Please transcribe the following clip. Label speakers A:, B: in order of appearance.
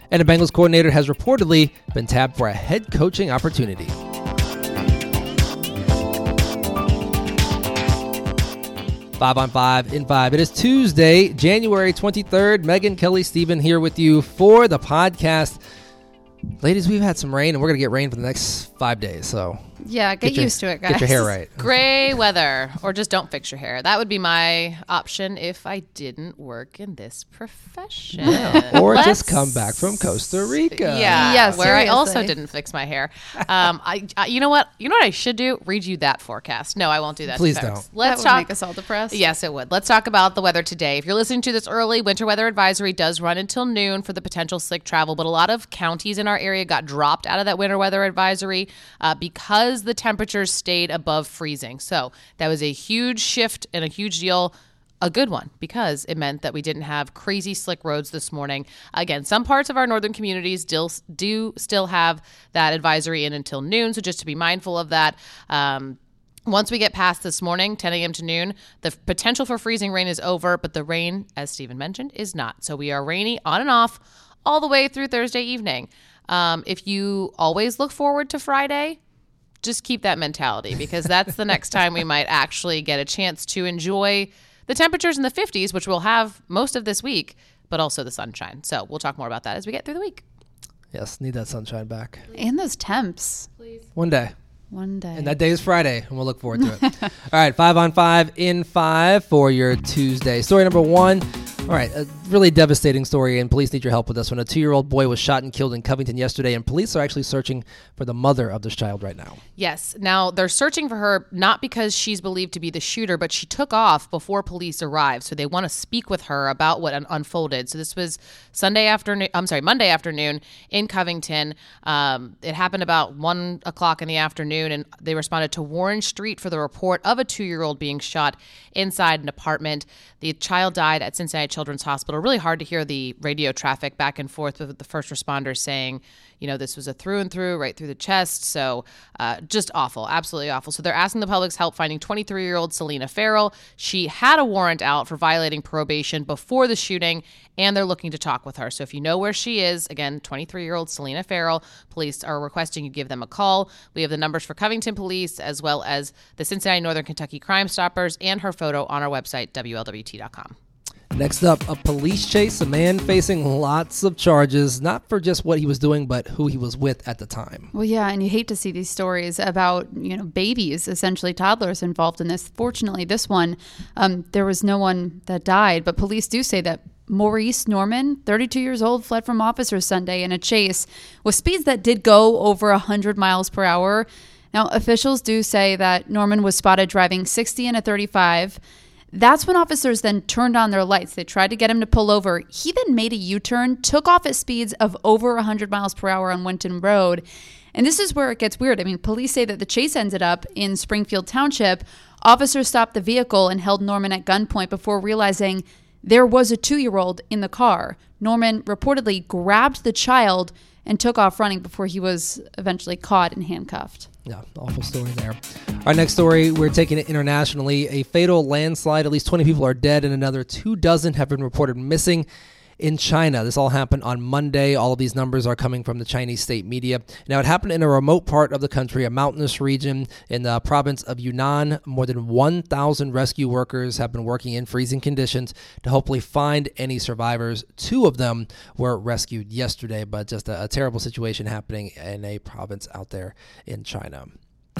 A: And a Bengals coordinator has reportedly been tapped for a head coaching opportunity. Five on five in five. It is Tuesday, January 23rd. Megan, Kelly, Stephen here with you for the podcast. Ladies, we've had some rain and we're going to get rain for the next five days. So
B: Yeah, get,
A: your-
B: used to it, guys.
A: Get your hair right.
C: Gray weather, or just don't fix your hair. That would be my option if I didn't work in this profession.
A: Or
C: Let's-
A: just come back from Costa Rica.
C: Yeah,
B: Yeah,
C: where I also didn't fix my hair. Um, I, I, you know what? You know what I should do? Read you that forecast. No, I won't do that.
A: Please
C: folks.
A: don't.
C: Let's
B: that would
C: talk.
B: make us all depressed.
C: Yes, it would. Let's talk about the weather today. If you're listening to this early, winter weather advisory does run until noon for the potential slick travel, but a lot of counties in our area got dropped out of that winter weather advisory uh, because the temperatures stayed above freezing. So that was a huge shift and a huge deal. A good one because it meant that we didn't have crazy slick roads this morning. Again, some parts of our northern communities still do still have that advisory in until noon, so just to be mindful of that. Um, once we get past this morning, 10 a.m. to noon, the potential for freezing rain is over, but the rain, as Stephen mentioned, is not. So we are rainy on and off all the way through Thursday evening. Um, if you always look forward to Friday, just keep that mentality because that's the next time we might actually get a chance to enjoy the temperatures in the 50s, which we'll have most of this week, but also the sunshine. So we'll talk more about that as we get through the week.
A: Yes, need that sunshine back.
B: And those temps. Please.
A: One day.
B: One day.
A: And that day is Friday, and we'll look forward to it. All right, five on five in five for your Tuesday. Story number one. All right, a really devastating story, and police need your help with this one. A two year old boy was shot and killed in Covington yesterday, and police are actually searching for the mother of this child right now.
C: Yes. Now they're searching for her not because she's believed to be the shooter, but she took off before police arrived. So they want to speak with her about what un- unfolded. So this was Sunday afternoon. I'm sorry, Monday afternoon in Covington. Um, it happened about one o'clock in the afternoon, and they responded to Warren Street for the report of a two-year-old being shot inside an apartment. The child died at Cincinnati Children's Hospital. Really hard to hear the radio traffic back and forth with the first responders saying, you know, this was a through and through, right through the chest. So uh, just awful, absolutely awful. So they're asking the public's help finding 23 year old Selena Farrell. She had a warrant out for violating probation before the shooting, and they're looking to talk with her. So if you know where she is, again, 23 year old Selena Farrell, police are requesting you give them a call. We have the numbers for Covington Police as well as the Cincinnati Northern Kentucky Crime Stoppers and her photo on our website, WLWT.com.
A: Next up, a police chase. A man facing lots of charges, not for just what he was doing, but who he was with at the time.
B: Well, yeah, and you hate to see these stories about you know babies, essentially toddlers, involved in this. Fortunately, this one, um, there was no one that died, but police do say that Maurice Norman, 32 years old, fled from officers Sunday in a chase with speeds that did go over 100 miles per hour. Now, officials do say that Norman was spotted driving 60 and a 35. That's when officers then turned on their lights. They tried to get him to pull over. He then made a U turn, took off at speeds of over 100 miles per hour on Winton Road. And this is where it gets weird. I mean, police say that the chase ended up in Springfield Township. Officers stopped the vehicle and held Norman at gunpoint before realizing there was a two year old in the car. Norman reportedly grabbed the child and took off running before he was eventually caught and handcuffed.
A: Yeah, awful story there. Our next story, we're taking it internationally. A fatal landslide. At least 20 people are dead, and another two dozen have been reported missing in China. This all happened on Monday. All of these numbers are coming from the Chinese state media. Now, it happened in a remote part of the country, a mountainous region in the province of Yunnan. More than 1,000 rescue workers have been working in freezing conditions to hopefully find any survivors. Two of them were rescued yesterday, but just a, a terrible situation happening in a province out there in China.